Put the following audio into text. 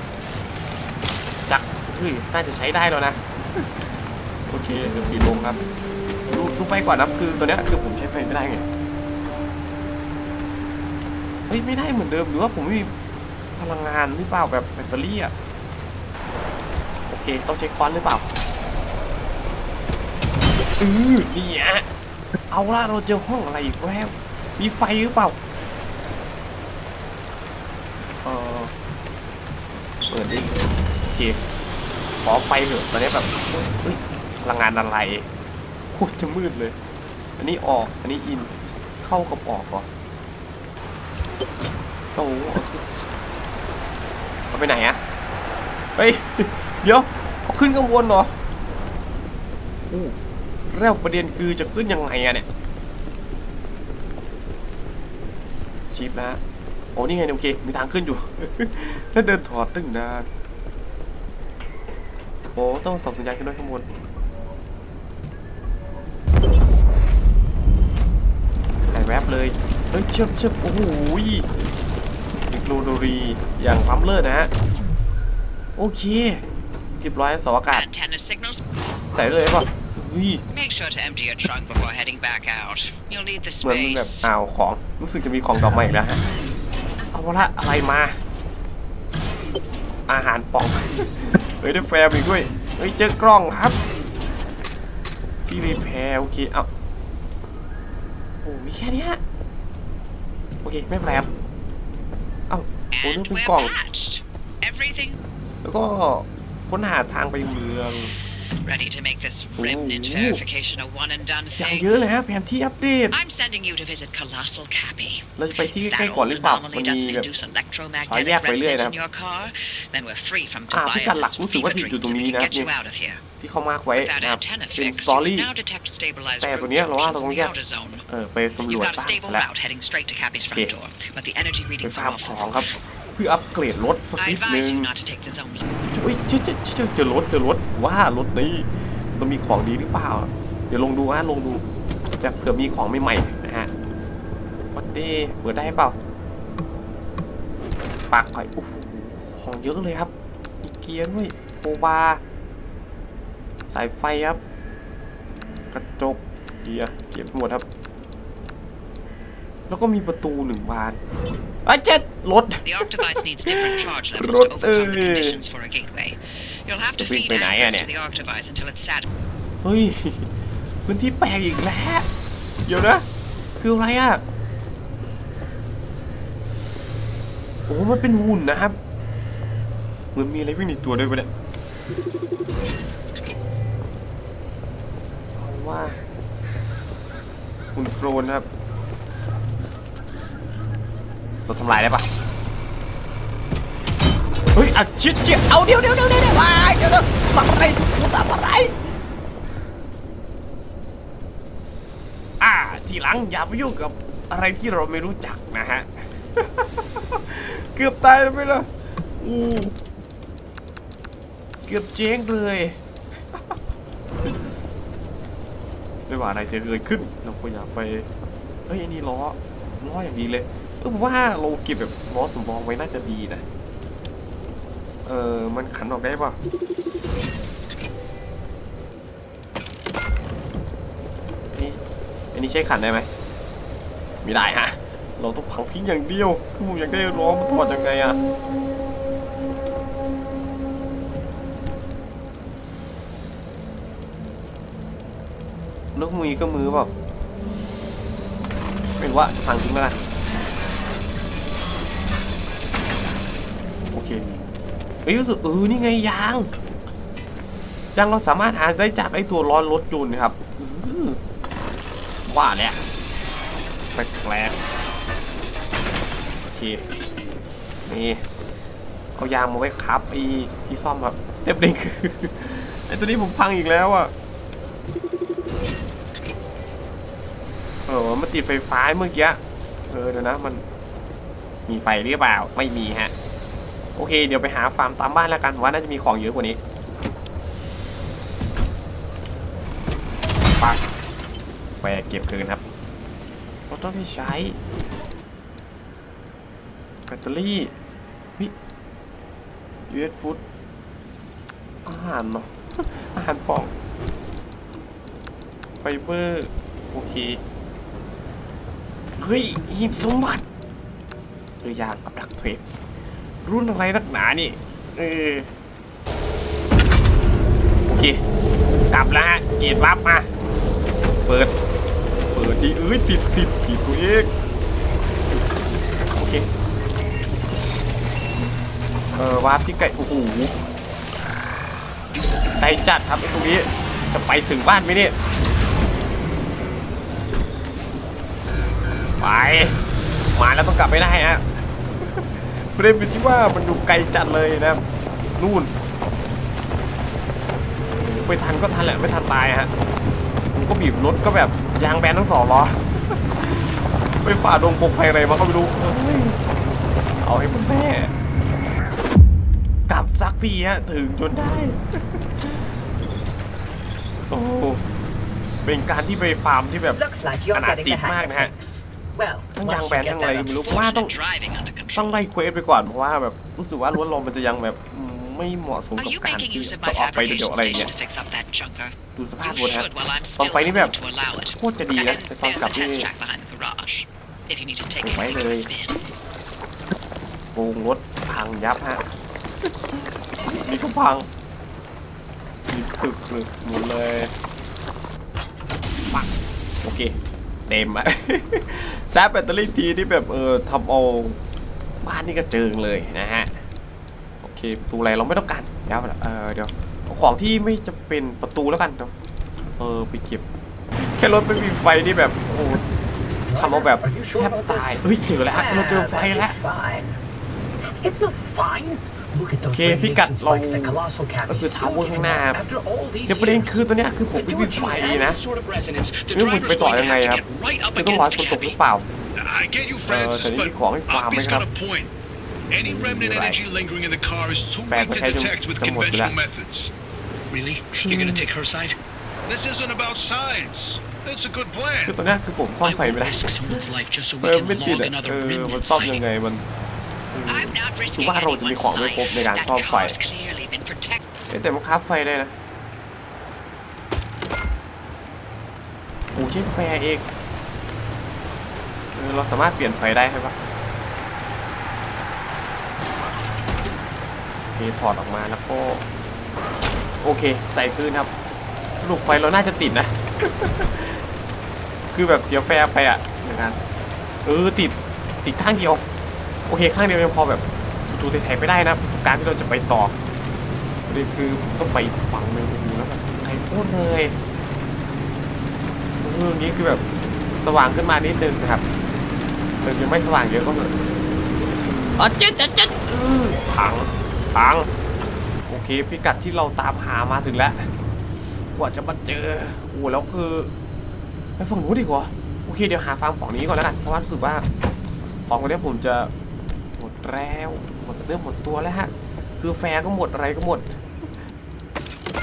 จักเฮ้ยน่าจะใช้ได้แล้วนะ โอเคเดี๋ยวปีลงครับ ดูไฟก่อนนะคือตัวเนี้ยคือผมใช้ไฟไม่ได้ไงเฮ้ยไม่ได้เหมือนเดิมหรือว่าผมไม่มีพลังงานหรือเปล่าแบบแบตเตอรี่อะโอเคต้องเช็คคอนหรือเปล่าอือนี่ฮะเอาละเราเจอห้องอะไรอีกแล้วมีไฟหรือเปล่าเออเปิดดิโอเคขอไฟเถอะตอนนี้แบบเฮ้ยพลังงานอะไร โคตรจะมืดเลย อันนี้ออก อันนี้อิน เข้ากับออกก่อนโอ้โหเอาไปไหนอะเฮ้ย เดี๋ยวเอาขึ้นข้างบนเหรออู้แล้วประเด็นคือจะขึ้นยังไงอะเนี่ย ชิปแล้วโอ้นี่ไงโอเค มีทางขึ้นอยู่ แล้วเดินถอดตึ้งนานโอ้ต้องส่งสัญญาณขึ้นด้วยข้างบน แวบเลย เฮ้ยเชิบเชิบโอ้โหอีกโลโดรี อย่างปั๊มเลอร์นะฮะ โอเคเรียบร้อยเสาอากาศ Antenna signals. ใส่เลยป่ะเฮ้ย Make sure to empty your trunk before heading back out. You'll need the เหมือนมันแบบ space. อ้าวของ รู้สึกจะมีของดอกใหม่อีกแล้วฮะ เอาละอะไรมา อาหารป่อง เฮ้ยได้แฟร์อีกด้วย เฮ้ยเจอกล้องครับ ที่รีแพร์โอเค เอา โอ้มีแค่เนี้ยโอเค ไม่เป็นไรครับ เอ้าโอ้นี่ And เป็น we're กล่อง patched. Everything แล้วก็ค้นหาทางไปเมือง Ready to make this remnant Ooh. verification a one and done thing? เยอะเลยครับแผนที่อัปเดต I'm sending you to visit Colossal Cappy. เราจะไปที่ If ใกล้ that ๆก่อน old หรือเปล่า anomaly มันมี doesn't induce electromagnetic resonance in your car, then we're free from อ่าพิกัดหลัก Tobias's รู้สึก fever ว่าจะอยู่ dreams and we can get you out of here. ที่เขามาร์กไว้ you've got a stable route heading straight to Cappy's front door, but the energy เป็น readings ภา are พ awful. ของครับ เพื่ออัปเกรดรถสัก I นิดนึ advise ง you not to take the zone. เฮ้ยเจอเจอเจอเจอรถเจอรถว่ารถนี้มันมีของดีหรือเปล่า เดี๋ยวลงดูฮะลงดูแบบเผื่อมีของใหม่ๆนะฮะวัดดีเปิดได้เปล่าปากไผ่โอ้โหของเยอะเลยครับมีเกียร์ด้วยโอบาร์สายไฟครับ กระจกเกียร์เก็บหมดครับ แล้วก็มีประตูหนึ่งบานไอ้ยเจ็ดรถ The Octovice needs different charge levels to overcome the Rot- conditions for a gateway. You'll have to Big feed Ben Eye, anchors innit? to the Octovice until it's sat. เฮ้ยพื้นที่แปลกอีกแล้ว เดี๋ยวนะ คืออะไรอะ โอ้มันเป็นหุ่นนะครับ เหมือนมีอะไรวิ่งในตัวด้วยปะเนี่ยเอาว่าหุ่นโครนนะครับ เราทำลายได้ปะเฮ้ยอัดชิดเจียเอาเดี๋ยวเดี๋ยวเดี๋ยวเดี๋ยวว้ายเดี๋ยวเดี๋ยวทำอะไรกูทำอะไรอ่าทีหลังอย่าไปยุ่งกับอะไรที่เราไม่รู้จักนะฮะ เกือบตายแล้วไหมล่ะอู้เกือบเจ๊งเลยไม่ว่าอะไรจะเกิดขึ้นเราก็อย่าไปเฮ้ยอันนี้ล้อล้ออย่างดีเลย ออว่าเราเก็บแบบล้อสำรองไว้น่าจะดีนะ เออมันขันออกได้ปะนี่อันนี้ใช้ขันได้ไหมไม่ได้ฮะ เราต้องเผาทิ้งอย่างเดียว คือผมอยากได้ล้อมันถอดยังไงอะลูกมือก็มือเปล่าไม่รู้ว่าพังทิ้งแล้ว เคเอ้ยรู้สึกเออนี่ไงยางยางเราสามารถหาได้จากไอ้ตัวร้อนรถยนนะครับว่าเนี่ยแปลกๆโอเคนี่เอายางมาไว้ครับไอ้ที่ซ่อมครับเต็มเด็กไอ้ตัวนี้ผมพังอีกแล้วอะเออมันติดไฟฟ้าเมื่อกี้เออเดี๋ยวนะมันมีไฟหรือเปล่าไม่มีฮะ โอเค เดี๋ยวไปหาฟาร์มตามบ้านแล้วกันว่าน่าจะมีของเยอะกว่านี้ปักไปเก็บคืนครับเราต้องได้ใช้แบตเตอรี่วิยูเอสฟูดอาหารเนาะอาหารป่องไฟเบอร์โอเคเฮ้ยหีบสมบัติเจอยางกับดักเทรด รุ่นอะไรนักหนานี่ เออ โอเค กลับแล้วฮะ เกตรับมา เปิด เปิดดีเอ้ย ติดติดติดตัวเองโอเค เออวาร์ปที่ไกลโอ้โหไกลจัดครับไอ้ตรงนี้ จะไปถึงบ้านไหมเนี่ย ไป มาแล้วต้องกลับไม่ได้ฮะ ประเด็นเป็นที่ว่ามันอยู่ไกลจัดเลยนะครับนู่น ไปทันก็ทันแหละไม่ทันตายฮะผมก็บีบรถก็แบบยางแบนทั้งสองล้อไปฝ่าดงพงไพอะไรมาก็ไม่รู้เอ้ยเอาให้มันแม่กลับสักทีฮะถึงจนได้ โอ้เป็นการที่ไปฟาร์มที่แบบ Looks like you're Anh getting the ạt hang mát of nè. things. Well, ทั้ง once ยาง you แบน get ทั้งอะไร that ไม่รู้เพราะว่าต้อง Unfortunate driving under ต้อง control. ไล่เควสไปก่อนเพราะว่าแบบรู้สึกว่าล้วนลมมันจะยังแบบอืมไม่เหมาะสม Are กับ you การ making ที่ use of จะ my ออกไปเดี๋ยว fabrication อะไรเงี้ station ย to fix up that junker? ดูสภาพ You รถฮะ should while I'm ตอน still ไปนี่แบบ able to allow it. โคตรจะดี And นะ then แต่ตอน there's กลับ the นี่ test track behind the garage. If you need to take it Ủa, for a rồi. spin. โกงรถพังยับฮะนี่ก็พังนี่ตึกเลยหมดเลยปักโอเค เต็มอะแซฟแบตเตอรี่ทีนี่แบบเออทำเอาบ้านนี่ก็เจิงเลยนะฮะ โอเคประตูอะไรเราไม่ต้องการเดี๋ยวเออเดี๋ยวเอาของที่ไม่จะเป็นประตูแล้วกันเดี๋ยวเออไปเก็บ แค่รถไม่มีไฟนี่แบบโอ้โหทำเอาแบบ Are you sure แทบ about ตาย this? เฮ้ยเจอแล้วฮะเราเจอ Ah, ไฟ that'll be แล้ว fine. It's not fine. Look at those Okay, radiation pick up spikes low- that colossal cat ก็ is คือ still ทาวเวอร์ข้าง giving หน้า off after all these เดี๋ยวประเด็น years. คือตัวเนี้ยคือผมไม่มีไฟนะ sort of resonance, the นี่ผม driver's ไปต่อ going ยัง to ไง have ค to รับ get right up คือต้องรอ against คน the ตกหรือ cabby. เปล่า I get you, Francis, Uh, but thì có cái farm Oppie's ấy got không? a point. Any remnant Right. energy lingering in the car is too Bad weak to for Hedgehog. detect with Come on, conventional relax. methods. Really? You're going to take her side? This isn't about science. It's a good คือ plan. ตัวเนี้ยคือผมซ่อม I ไฟ will ไม่ได้ risk someone's life just so เอ we อ can ไม่ติด log อะ another เออมัน remnant ซ่อมยัง sighting. ไงมันเออ I'm not คือ risking ว่าเราจะมี anyone's ของไม่ครบ life. ในการ That ซ่อมไฟ car's clearly been protected. เอ้ยแต่มันคราฟไฟได้นะโอ้ใช่แฟร์เองเอออเราสามารถเปลี่ยนไฟได้ใช่ปะโอเคถอดออกมาแล้วก็โอเค ใส่คืนครับสรุปไฟเราน่าจะติดนะ คือแบบเสียแฟร์ไปอะเหมือนกันเออติดติดข้างเดียว โอเคข้างเดียวยังพอแบบดูๆไทยๆไปได้นะการที่เราจะไปต่อประเด็นคือต้องไปฝั่งหนึงโอ้โหแล้วแบบไกลโคตรเลยเออนี้คือแบบสว่างขึ้นมานิดนึงนะครับแต่ยังไม่สว่างเยอะก็เถอะอ๋อจ๊ดจ๊ดจ๊ดเออพังพังโอเคพิกัดที่เราตามหามาถึงแล้วกว่าจะมาเจอโอ้แล้วคือไปฝั่งนู้นดีกว่าโอเคเดี๋ยวหาฟาร์มฝั่งนี้ก่อนแล้วกันเพราะว่ารู้สึกว่าของคนนี้ผมจะ หมดแล้วหมดเริ่มหมดตัวแล้วฮะ คือแฟร์ก็หมดอะไรก็หมด